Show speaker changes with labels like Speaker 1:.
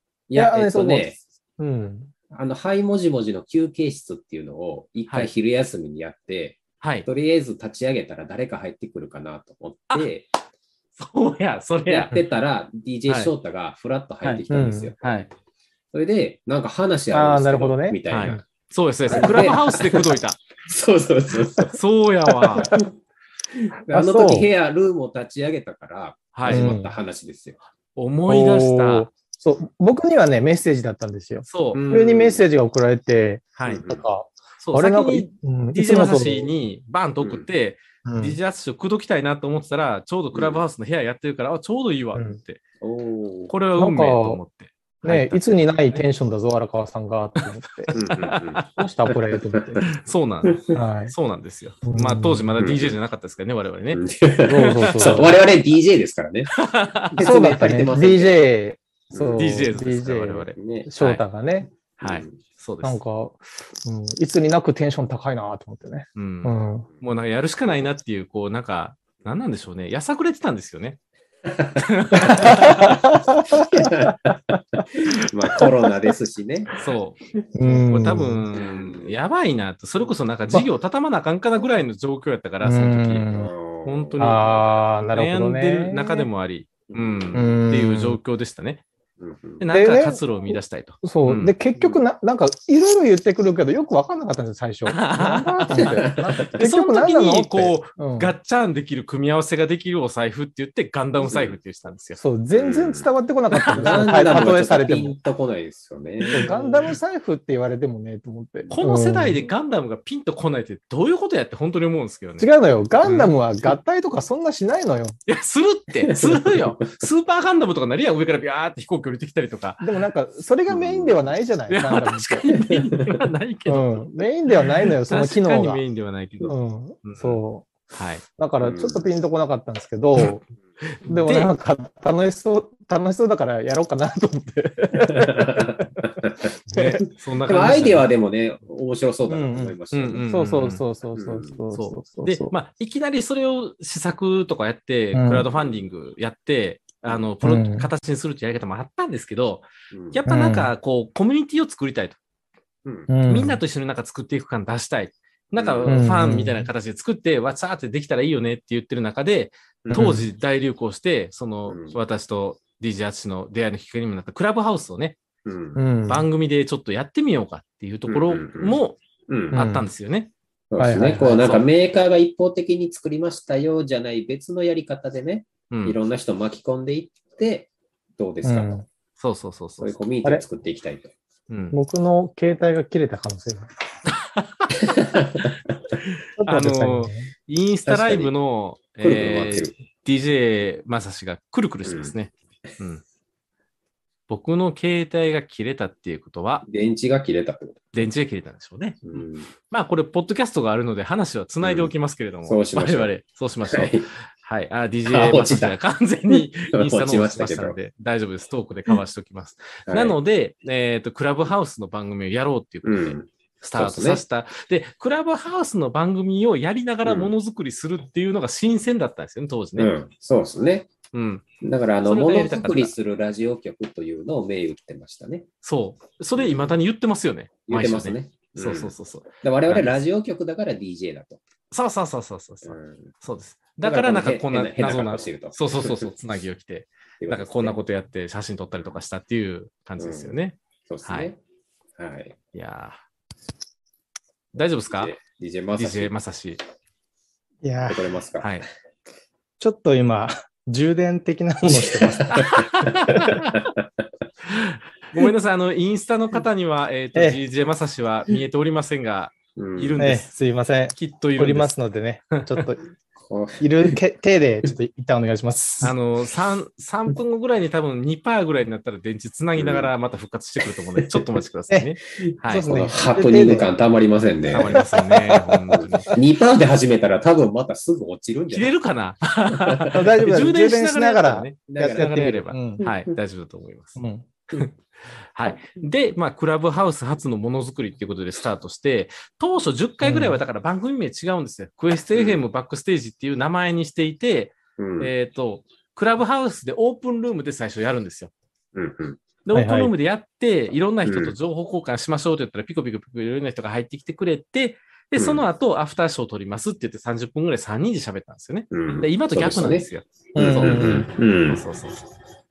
Speaker 1: いや、
Speaker 2: いや
Speaker 1: えっと
Speaker 2: そうで
Speaker 1: ね、
Speaker 2: うん。
Speaker 1: あの、はいもじもじの休憩室っていうのを一
Speaker 3: はい
Speaker 1: 回昼休みにやって、
Speaker 3: はい。
Speaker 1: とりあえず立ち上げたら誰か入ってくるかなと思って、
Speaker 3: そうや、それ
Speaker 1: やっ
Speaker 3: や。
Speaker 1: てたら DJ
Speaker 3: はい
Speaker 1: 翔太がフラッと入ってきたんですよ。
Speaker 3: はい。
Speaker 1: それで、なんか話あるんですけ
Speaker 2: あーなるほどね
Speaker 1: みたいな。
Speaker 3: はいそうです、そうです。クラブハウスで口説い た。
Speaker 1: そうそうそうそう。
Speaker 3: そうやわ。
Speaker 1: あの
Speaker 2: そう
Speaker 1: 時部屋、ルームを立ち上げたから
Speaker 3: は
Speaker 1: 始
Speaker 3: い。
Speaker 1: まった話ですよ。
Speaker 3: 思い出し
Speaker 2: おー
Speaker 3: た。。
Speaker 2: そう、僕にはね、メッセージだったんですよ。
Speaker 3: そう。
Speaker 1: うん。
Speaker 2: 急にメッセージが送られて、
Speaker 3: はいう
Speaker 1: ん
Speaker 2: なんか、
Speaker 3: そう、
Speaker 2: あれなんか、
Speaker 3: 先に
Speaker 2: うん
Speaker 3: DJ マサ
Speaker 2: い
Speaker 3: シ
Speaker 2: つも
Speaker 3: にバンと送って、
Speaker 2: とうん
Speaker 3: DJ マサシを口説きたいなと思ってたら、ちょうどクラブハウスの部屋やってるから、あ、ちょうどいいわって。
Speaker 1: おー
Speaker 3: これは運命と思って。入っ
Speaker 2: ね
Speaker 3: た
Speaker 2: いつにないテンションだぞ、荒川さんが、って思 って。
Speaker 1: うんうんうん
Speaker 2: どうしたこれと思っ
Speaker 3: そうなんです。
Speaker 2: て。はい。
Speaker 3: そうなんですよ
Speaker 2: うん。
Speaker 3: まあ、当時まだ DJ じゃなかったですからね、我々ね。
Speaker 2: そうそうそう
Speaker 1: そう、我々 DJ ですから ね。
Speaker 2: そうだったね。
Speaker 1: 説明されて
Speaker 2: DJ、そう。
Speaker 3: DJ ですから、我々。
Speaker 2: DJ
Speaker 1: ませんけどね
Speaker 2: 翔太がね、
Speaker 3: はい。そうで
Speaker 2: なん
Speaker 3: す。
Speaker 2: か、うん、いつになくテンション高いなと思ってね。
Speaker 3: うん
Speaker 2: う。ん。
Speaker 3: もうなんかやるしかないなっていう、こう、なんか、なんなんでしょうね。やさぐれてたんですよね。
Speaker 1: まあコロナですしね。
Speaker 3: そう。
Speaker 2: うん
Speaker 3: これ多分、やばいなと。それこそなんか事業畳まなあかんかなぐらいの状況やったから、その
Speaker 2: う
Speaker 3: 時。
Speaker 2: ん
Speaker 3: 本当に
Speaker 2: ああ、なる
Speaker 3: 悩
Speaker 2: ほど
Speaker 3: ん
Speaker 2: ね。
Speaker 3: でる中でもあり、うん。って
Speaker 2: うん
Speaker 3: いう状況でしたね。
Speaker 1: うんうん
Speaker 3: で、なんか活路を見出したいと。
Speaker 2: そ
Speaker 3: う
Speaker 2: う、
Speaker 3: ん
Speaker 2: で、結局な、なんか、いろいろ言ってくるけど、よく分かんなかったんで すよ、最初。なんだと思ってなんか
Speaker 3: で、
Speaker 2: 結
Speaker 3: そ
Speaker 2: 局
Speaker 3: の時
Speaker 2: 何なの
Speaker 3: に、こ
Speaker 2: う、う
Speaker 3: う、
Speaker 2: ん
Speaker 3: ガッチャンできる組み合わせができるお財布って言って、ガンダム財布って言ってたんですよ。
Speaker 2: そう、全然伝わってこなかったんです
Speaker 1: ガ
Speaker 2: よ
Speaker 1: ン
Speaker 2: た
Speaker 1: ダム
Speaker 2: と
Speaker 1: は
Speaker 2: え
Speaker 1: ちょ
Speaker 2: さ
Speaker 1: っ
Speaker 2: れ
Speaker 1: と
Speaker 2: て
Speaker 1: ピ
Speaker 2: も
Speaker 1: ン。とこないですよね。
Speaker 2: ガンダム財布って言われてもね、と思って。
Speaker 3: この世代
Speaker 2: う
Speaker 3: で
Speaker 2: ん
Speaker 3: ガンダムがピンとこないってどういうことやって本当に思うんですけどね。
Speaker 2: 違うのよ。ガンダムは合体とかそんなしないのよ。
Speaker 3: いや、するって、するよ。スーパーガンダムとかなりやん上からビャーって飛行機降りてきたりとか。
Speaker 2: でもなんか、それがメインではないじゃない、
Speaker 3: いや、
Speaker 2: ガ
Speaker 3: ま
Speaker 2: ン
Speaker 3: あ
Speaker 2: ダムって
Speaker 3: 確かにメインではないけど。
Speaker 2: うん。メインではないのよ、その機
Speaker 3: 確か
Speaker 2: 能
Speaker 3: に
Speaker 2: が。
Speaker 3: メインではないけど。
Speaker 2: うん
Speaker 3: うん
Speaker 2: そ
Speaker 3: はい。
Speaker 2: だからちょっとピンとこなかったんですけど、でも
Speaker 3: で
Speaker 2: なんか楽しそう、楽しそうだからやろうかなと思って。
Speaker 3: ね、そんな
Speaker 1: で
Speaker 3: 感
Speaker 1: も
Speaker 3: じ。
Speaker 1: アイデアはでもね、面白そうだなと思いました
Speaker 3: うんうんうん
Speaker 1: ね。
Speaker 2: そうそうそうそうそうそう
Speaker 3: そ
Speaker 2: そうう。
Speaker 3: で、まあ、いきなりそれを試作とかやって、
Speaker 2: うん
Speaker 3: クラウドファンディングやって、あのプロ
Speaker 2: うん
Speaker 3: 形にするってやり方もあったんですけど、
Speaker 1: うん
Speaker 3: やっぱなんかこう、コミュニティを作りたいと。
Speaker 1: うん
Speaker 2: うん
Speaker 3: みんなと一緒になんか作っていく感出したい。なんかフ
Speaker 1: うん
Speaker 3: ァンみたいな形で作って、わちゃーってできたらいいよねって言ってる中で、当時大流行して、その
Speaker 1: うん
Speaker 3: 私と DJ アツシの出会いのきっかけにもなったクラブハウスをね、
Speaker 1: うん
Speaker 2: うん
Speaker 3: 番組でちょっとやってみようかっていうところも
Speaker 1: うん
Speaker 3: あったんですよね。
Speaker 1: そうです
Speaker 2: はいはい
Speaker 1: ね。
Speaker 2: はい
Speaker 1: こうなんかメーカーが一方的に作りましたよじゃない別のやり方でね、
Speaker 3: うん
Speaker 1: いろんな人巻き込んでいって、どうですか
Speaker 2: う
Speaker 1: と
Speaker 2: ん。
Speaker 3: そうそうそうそ
Speaker 1: そういう
Speaker 3: う。
Speaker 1: コミュニティを作っていきた いと。
Speaker 3: うん
Speaker 2: 僕の携帯が切れた可能性が。ちょっと待ってくださいね
Speaker 3: あのインスタライブの、
Speaker 1: くるくる回ってる。
Speaker 3: えー DJ まさしがくるくるしてますね、うん僕の携帯が切れたっていうことは、
Speaker 1: 電池が切れたってこ
Speaker 3: 電池が切れたんでしょうね。
Speaker 1: と。うん
Speaker 3: まあ、これ、ポッドキャストがあるので、話はつないでおきますけれども、
Speaker 1: うんそうしましょう
Speaker 3: 我々、そうしましょう。
Speaker 1: はい
Speaker 3: はい。あ、
Speaker 1: あ
Speaker 3: DJ ま
Speaker 1: 落
Speaker 3: さ
Speaker 1: ち
Speaker 3: したが完全にインスタの
Speaker 1: 落ち
Speaker 3: 方
Speaker 1: ま
Speaker 3: が
Speaker 1: し
Speaker 3: したま
Speaker 1: け
Speaker 3: したの
Speaker 1: ど。
Speaker 3: で、大丈夫です。トークでカバーしておきます。
Speaker 1: はい
Speaker 3: なので、えっ、と、クラブハウスの番組をやろうっていうこ
Speaker 1: う
Speaker 3: とで、
Speaker 1: ん
Speaker 3: スタートさせた。でクラブハウスの番組をやりながら
Speaker 1: うん
Speaker 3: ものづくりするっていうのが新鮮だったんですよね、当時
Speaker 1: う
Speaker 3: ね。
Speaker 1: ん、そうですね。
Speaker 3: うん。
Speaker 1: だから、あの、
Speaker 3: それ
Speaker 1: も
Speaker 3: がや
Speaker 1: の
Speaker 3: りたかった
Speaker 1: づくりするラジオ局というのを銘打ってましたね。
Speaker 3: そう。それ、未だに言ってますよね。
Speaker 1: 言っ
Speaker 3: 毎
Speaker 1: て
Speaker 3: 週
Speaker 1: ます。ね。
Speaker 3: そうそううんそうそう。
Speaker 1: で我々ラジオ局だから DJ だと。
Speaker 3: そうそうそうそうそうそうう。
Speaker 1: ん
Speaker 3: そうです。だから、なんかこんな
Speaker 1: だから
Speaker 3: 謎
Speaker 1: 変な変な格
Speaker 3: な、
Speaker 1: 好してると
Speaker 3: そうそうそうそう、つなぎを着て、なんかこんなことやって写真撮ったりとかしたっていう感じですよね。
Speaker 1: とですね。そうですね。はい。
Speaker 3: いやー大丈夫ですか
Speaker 1: DJ マサ
Speaker 3: ?DJ
Speaker 1: シ。
Speaker 3: まさし。
Speaker 2: いやー、
Speaker 1: 取れますか
Speaker 3: はい。
Speaker 2: ちょっと今、充電的なものをしてます。
Speaker 3: ごめんなさい。あの、インスタの方には、えっ、と、
Speaker 2: え
Speaker 3: DJ まさしは見えておりませんが、
Speaker 1: うん
Speaker 3: いるん
Speaker 2: ええ、
Speaker 3: です
Speaker 2: すいません。
Speaker 3: きっとい
Speaker 2: お
Speaker 3: るん
Speaker 2: り
Speaker 3: です
Speaker 2: ますのでね、ちょっと、
Speaker 1: こう
Speaker 2: いるけ手で、ちょっと一旦お願いします。
Speaker 3: あの、3、3分後ぐらいに多分2%ぐらいになったら電池つなぎながらまた復活してくると思うので、ちょっとお待ちください ね。は
Speaker 2: そう
Speaker 3: い。
Speaker 2: です
Speaker 1: こ
Speaker 2: ね
Speaker 1: のハプニング感たまりませんね
Speaker 3: た。まりますよね。本当に
Speaker 1: 2%で始めたら多分またすぐ落ちるんじ
Speaker 3: 切
Speaker 1: ゃな
Speaker 3: れ
Speaker 1: い
Speaker 3: るかな
Speaker 2: 大丈夫だよ充電しながら
Speaker 3: ね
Speaker 1: だ
Speaker 2: や
Speaker 1: か
Speaker 2: って
Speaker 1: ら
Speaker 2: やってみ
Speaker 3: れ
Speaker 2: れ
Speaker 3: ば
Speaker 2: ば。うん
Speaker 3: はい、大丈夫だと思います
Speaker 2: う。ん
Speaker 3: はい。で、まあ、クラブハウス初のものづくりっていうことでスタートして、当初10回ぐらいはだから番組名違うんですよ。クエスト FM バックステージっていう名前にしていて、
Speaker 1: うん
Speaker 3: えっと、クラブハウスでオープンルームで最初やるんですよ。
Speaker 1: うんうん
Speaker 3: で、オ
Speaker 2: はい
Speaker 3: ー
Speaker 2: はい
Speaker 3: プンルームでやって、いろんな人
Speaker 1: う
Speaker 3: と
Speaker 1: ん
Speaker 3: 情報交換しましょうって言ったら、ピコピコピコいろんな人が入ってきてくれて、で、
Speaker 1: うん
Speaker 3: その後、アフターショーを撮りますって言って30分ぐらい3人で喋ったんですよね。
Speaker 1: うん
Speaker 3: で、今と逆なんですよ。
Speaker 1: そうでしたね。うんうんうんうん
Speaker 3: そうそうそう。